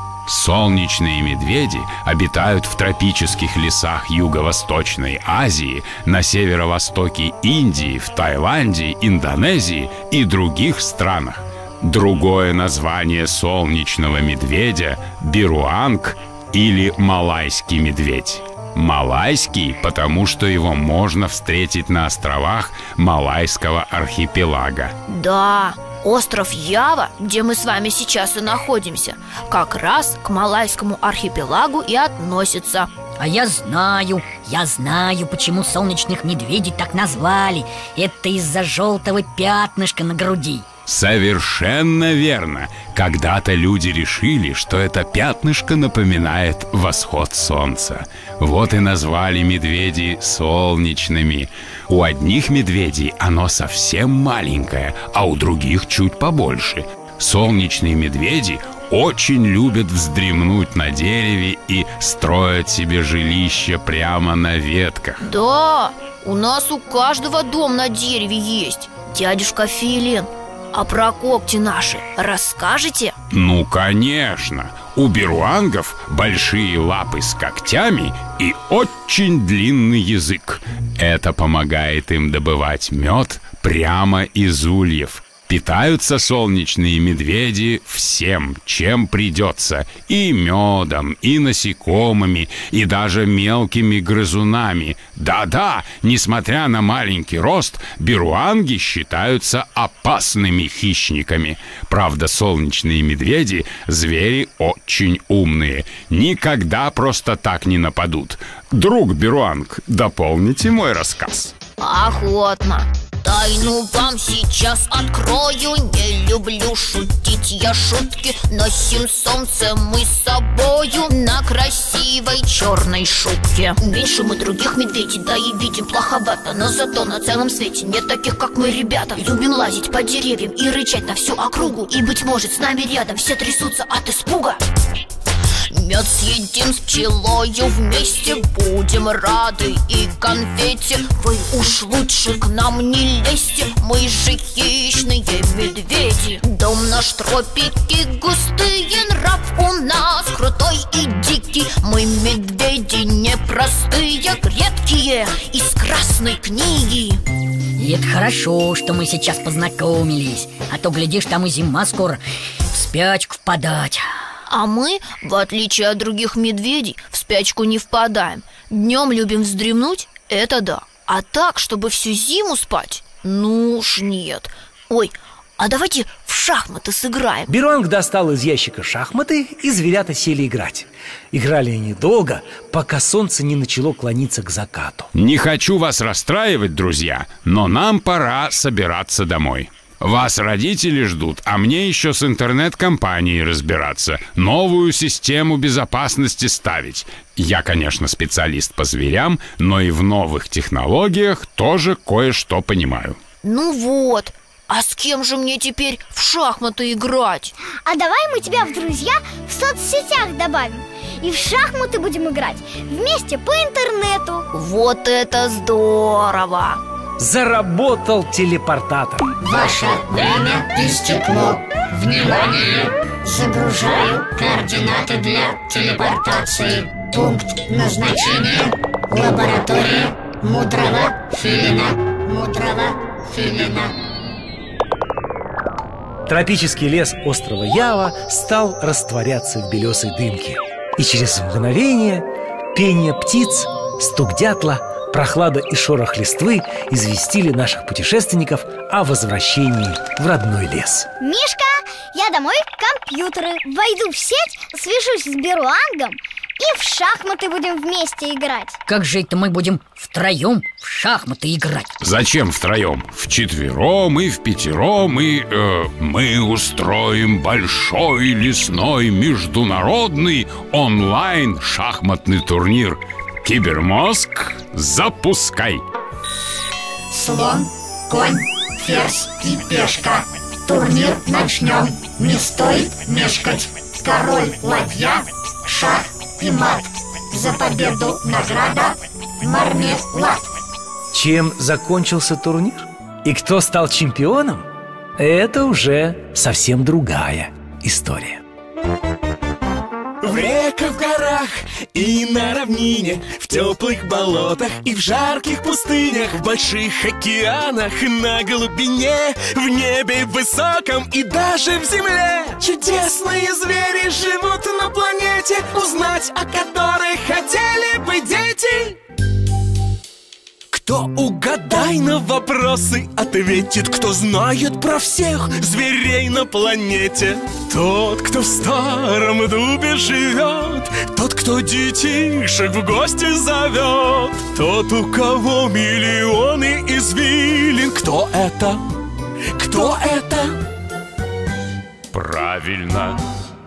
Солнечные медведи обитают в тропических лесах Юго-Восточной Азии, на северо-востоке Индии, в Таиланде, Индонезии и других странах. Другое название солнечного медведя – бируанг или малайский медведь. Малайский, потому что его можно встретить на островах Малайского архипелага. Да, остров Ява, где мы с вами сейчас и находимся Как раз к Малайскому архипелагу и относится. А я знаю, я знаю, почему солнечных медведей так назвали. Это из-за желтого пятнышка на груди Совершенно верно. Когда-то люди решили, что это пятнышко напоминает восход солнца. Вот и назвали медведей солнечными. У одних медведей оно совсем маленькое, а у других чуть побольше. Солнечные медведи очень любят вздремнуть на дереве и строят себе жилище прямо на ветках. Да, у нас у каждого дом на дереве есть Дядюшка Филин, а про когти наши расскажете? Ну, конечно. У беруангов большие лапы с когтями и очень длинный язык. Это помогает им добывать мед прямо из ульев. Питаются солнечные медведи всем, чем придется. И медом, и насекомыми, и даже мелкими грызунами. Да-да, несмотря на маленький рост, беруанги считаются опасными хищниками. Правда, солнечные медведи – звери очень умные. Никогда просто так не нападут. Друг беруанг, дополните мой рассказ. Охотно. Тайну вам сейчас открою. Не люблю шутить я шутки Носим солнце мы с собою На красивой черной шубке. Меньше мы других медведей, да и видим плоховато Но зато на целом свете нет таких, как мы, ребята. Любим лазить по деревьям и рычать на всю округу И, быть может, с нами рядом все трясутся от испуга Мед съедим с пчелою вместе Будем рады. И конфете Вы уж лучше к нам не лезьте. Мы же хищные медведи. Дом наш тропики густые Нрав у нас крутой и дикий. Мы медведи непростые Редкие из красной книги. И это хорошо, что мы сейчас познакомились А то, глядишь, там и зима скоро В спячку впадать а мы, в отличие от других медведей, в спячку не впадаем. Днем любим вздремнуть, это да. А так, чтобы всю зиму спать, ну уж нет. Ой, а давайте в шахматы сыграем. Беруанг достал из ящика шахматы, и зверята сели играть. Играли они долго, пока солнце не начало клониться к закату. Не хочу вас расстраивать, друзья, но нам пора собираться домой вас родители ждут, а мне еще с интернет-компанией разбираться, новую систему безопасности ставить. Я, конечно, специалист по зверям, но и в новых технологиях тоже кое-что понимаю. Ну вот, а с кем же мне теперь в шахматы играть? А давай мы тебя в друзья в соцсетях добавим И в шахматы будем играть вместе по интернету Вот это здорово! Заработал телепортатор. Ваше время истекло. Внимание! Загружаю координаты для телепортации. Пункт назначения. Лаборатория. Мудрого филина. Мудрого филина. Тропический лес острова Ява стал растворяться в белесой дымке. И через мгновение пение птиц, стук дятла, прохлада и шорох листвы известили наших путешественников о возвращении в родной лес Мишка, я домой компьютеры Войду в сеть, свяжусь с Беруангом И в шахматы будем вместе играть Как же это мы будем втроем в шахматы играть? Зачем втроем? В четвером и в пятером и э, мы устроим большой лесной международный онлайн шахматный турнир Кибермозг, запускай! Слон, конь, ферзь и пешка Турнир начнем, не стоит мешкать Король, ладья, шах и мат За победу награда мармелад Чем закончился турнир? И кто стал чемпионом? Это уже совсем другая история В реках, в горах и на равнине В теплых болотах и в жарких пустынях В больших океанах, на глубине В небе высоком и даже в земле. Чудесные звери живут на планете Узнать о которых хотели бы дети кто угадай на вопросы ответит Кто знает про всех зверей на планете Тот, кто в старом дубе живет Тот, кто детишек в гости зовет Тот, у кого миллионы извилин Кто это? Кто это? Правильно,